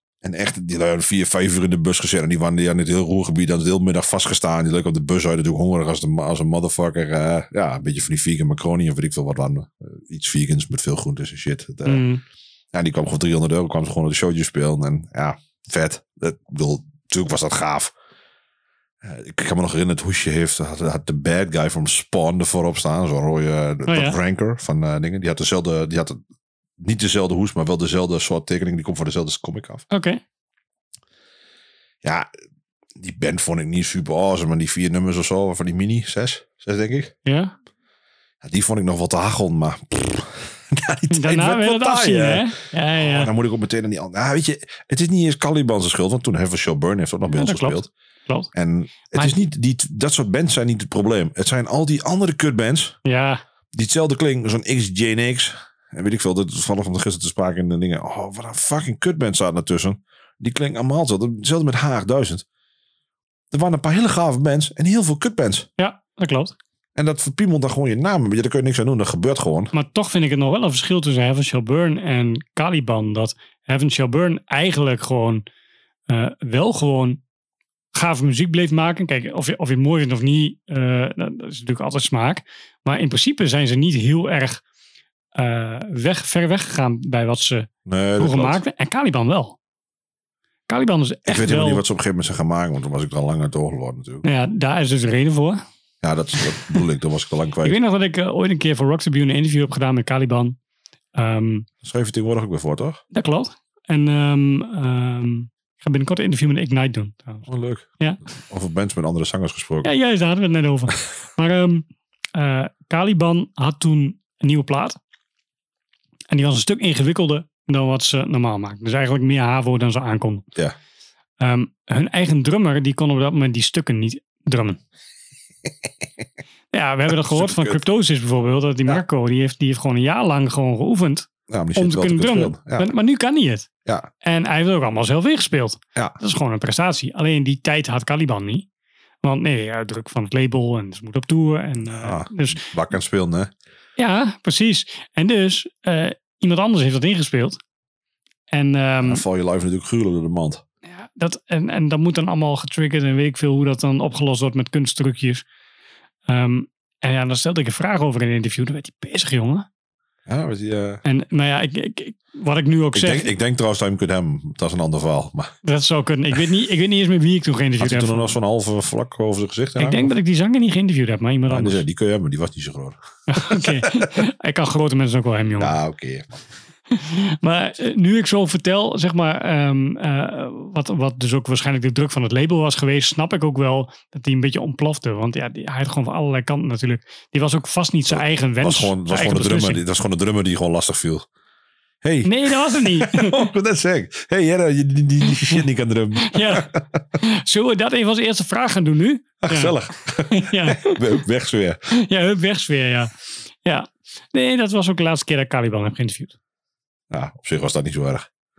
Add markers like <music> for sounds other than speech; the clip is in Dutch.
En echt, die lui hadden vier, vijf uur in de bus gezet. En die waren die aan het heel roergebied aan het heel middag vastgestaan. Die leuk op de bus uit. Natuurlijk hongerig als, de, ma- als een motherfucker. eh, ja, een beetje van die vegan macaroni en weet ik veel wat dan. Eh, iets vegans met veel groentes en shit. Het, eh, Mhm. Ja, die kwam gewoon 300 euro. kwam ze gewoon op de showtje spelen. En ja, vet. Dat, ik bedoel, natuurlijk was dat gaaf. Eh, ik kan me nog herinneren, het hoesje heeft, had, had de bad guy van Spawn ervoor op staan. Zo'n rode eh, de- Oh ja. dat ranker van eh, dingen. Die had dezelfde, die had een- niet dezelfde hoes, maar wel dezelfde soort tekening. Die komt van dezelfde comic af Oké. ja, die band vond ik niet super awesome. Maar die vier nummers of zo, van die mini, zes, zes denk ik. Ja. Ja, die vond ik nog wel te hagelen, maar... pff, <laughs> na die tijd Daarna werd wil je wel het taai, afzien, hè. hè? Ja, Oh, ja. dan moet ik ook meteen aan die andere... Ja, weet je, het is niet eens Caliban zijn schuld, want toen Heaven Shall Burn heeft ook nog bij Ja, ons dat klopt. gespeeld. Klopt. En het Maar- is niet, die, dat soort bands zijn niet het probleem. Het zijn al die andere kutbands Ja. die hetzelfde klinken, zo'n XJNX. En weet ik veel, dat is toevallig van gisteren te sprake in de dingen. Oh, wat een fucking kutband staat ertussen. Die klinken allemaal hetzelfde. Hetzelfde met Haag 1000. Er waren een paar hele gave bands en heel veel kutbands. ja, dat klopt. En dat verpiemelt dan gewoon je naam. Maar ja, daar kun je niks aan doen, dat gebeurt gewoon. Maar toch vind ik het nog wel een verschil tussen Heaven Shall Burn en Caliban. Dat Heaven Shall Burn eigenlijk gewoon eh, wel gewoon gave muziek bleef maken. Kijk, of je, of je het mooi vindt of niet, eh, dat dat is natuurlijk altijd smaak. Maar in principe zijn ze niet heel erg eh, weg, ver weggegaan bij wat ze Nee, dat vroeger klopt. maakten. En Caliban wel. Caliban is echt Ik weet wel... helemaal niet wat ze op een gegeven moment zijn gaan maken, want toen was ik er al lang naar het oog geworden natuurlijk. Nou ja, daar is dus een reden voor. Ja, dat, dat bedoel ik, toen was ik al lang Ik kwijt. weet nog dat ik eh, ooit een keer voor Rock Tribune een interview heb gedaan met Caliban. Ehm, Schreef je tegenwoordig ook weer voor, toch? dat klopt. En ehm, ehm, ga binnenkort een interview met Ignite doen. trouwens. Oh, leuk. Ja. Over bands met andere zangers gesproken. Ja, juist, daar hadden we het net over. <laughs> maar ehm, eh, Caliban had toen een nieuwe plaat. En die was een stuk ingewikkelder dan wat ze normaal maakten. Dus eigenlijk meer HAVO dan ze aankonden. Ja. Ehm, hun eigen drummer, die kon op dat moment die stukken niet <laughs> drummen. ja, we hebben dat gehoord van Superkut. Cryptosis bijvoorbeeld. Dat die Ja. Marco, die heeft, die heeft gewoon een jaar lang gewoon geoefend Ja, maar die om zit te wel kunnen drummen. spelen. Ja. Maar, maar nu kan hij het. Ja. En hij heeft het ook allemaal zelf ingespeeld. Ja. Dat is gewoon een prestatie. Alleen die tijd had Caliban niet. Want nee, ja, druk van het label en ze moet op tour. En, eh, Ah. Dus Bak aan het spelen, hè? Mm. ja, precies. En dus eh, iemand anders heeft dat ingespeeld. En, ehm, Dan val je live natuurlijk gruwelijk door de mand. ja, dat, en, en dat moet dan allemaal getriggerd en weet ik veel hoe dat dan opgelost wordt met kunstdrukjes. Ehm, en ja, dan stelde ik een vraag over in een interview. Dan werd hij pissig, jongen. Ja, weet je, eh, En nou ja, ik, ik, ik- wat ik nu ook ik, zeg, denk, ik denk trouwens dat je hem kunt hebben. Dat is een ander verhaal. Maar dat zou kunnen. Ik weet, niet, ik weet niet eens meer wie ik toen had geïnterviewd hij heb. toen nog zo'n halve vlak over zijn gezicht? Ik denk dat ik die zanger niet geïnterviewd heb, maar iemand Ja, die, anders. zei, die kun je hebben, die was niet zo groot. Oké. <laughs> ik kan grote mensen ook wel hem, jongen. Ja, oké. Maar eh, nu ik zo vertel, zeg maar, ehm, eh, wat, wat dus ook waarschijnlijk de druk van het label was geweest, snap ik ook wel dat hij een beetje ontplofte. Want ja, die, hij had gewoon van allerlei kanten natuurlijk. Die was ook vast niet zijn eigen wens. Dat was gewoon, zijn was gewoon de eigen drummer, die, beslissing. dat was gewoon de drummer die gewoon lastig viel. Hé, hey, Nee, dat was het niet. oh, <laughs> dat zeg ik. Hé, hey, Jera, je- die, die, die shit niet kan drummen. ja. Zullen we dat even als eerste vraag gaan doen nu? <laughs> Ah, Ja. gezellig. ja. We- Weg zo weer. ja, hup, wegsfeer, ja. Ja. Nee, dat was ook de laatste keer dat ik Caliban heb geïnterviewd. Ja, op zich was dat niet zo erg.